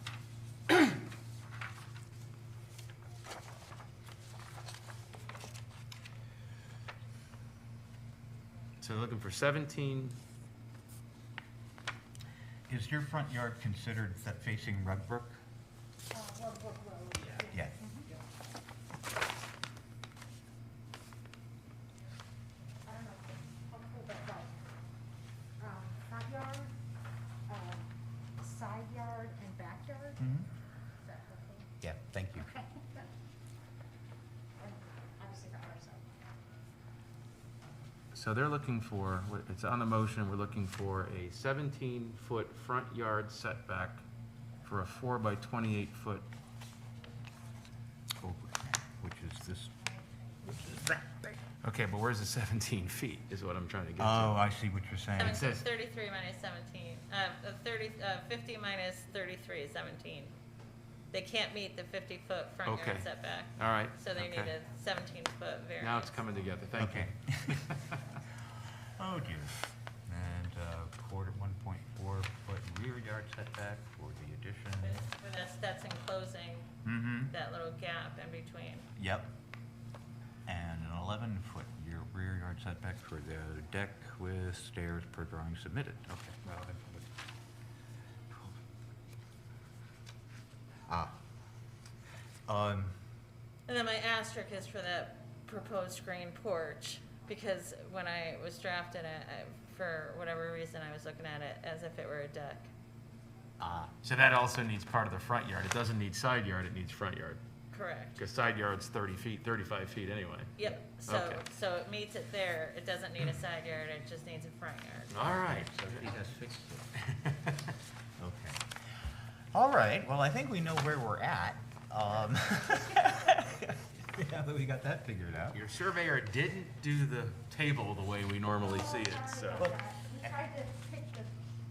so looking for 17, Is your front yard considered that facing Rugbrook? Uh, Rugbrook Road. Yeah. I don't know, I'll pull that up. Um, front yard, um, side yard, and backyard? Mm-hmm. Mhm. Mm-hmm. Is that okay? Yeah, thank you. And Obviously, the ours are. so they're looking for, it's on the motion, we're looking for a 17-foot front yard setback for a 4 by 28-foot, Which is this, okay, but where's the 17 feet, is what I'm trying to get oh, to. I see what you're saying. Seven- says- Thirty-three minus seventeen, uh, uh, thirty, uh, fifty minus thirty-three is seventeen. They can't meet the fifty-foot front yard Okay. setback. All right, So they need okay. a seventeen-foot variance. Now it's coming together, thank you. Okay. Oh dear. And uh, quarter, 1.4 foot rear yard setback for the addition. But that's, that's enclosing Mm-hmm. that little gap in between. Yep. And an 11 foot year- rear yard setback for the deck with stairs per drawing submitted. Okay. well, then, but- Ah. Um, And then my asterisk is for that proposed green porch, because when I was drafting it, I, for whatever reason, I was looking at it as if it were a deck. ah, So that also needs part of the front yard. It doesn't need side yard, it needs front yard. Correct. Because side yard's 30 feet, 35 feet anyway. Yep, so, Okay. so it meets it there, it doesn't need a side yard, it just needs a front yard. All right. so she has fixed it. Okay. All right, well, I think we know where we're at. Um, Now that we got that figured out. Your surveyor didn't do the table the way we normally see it, so. Well, We tried to pick the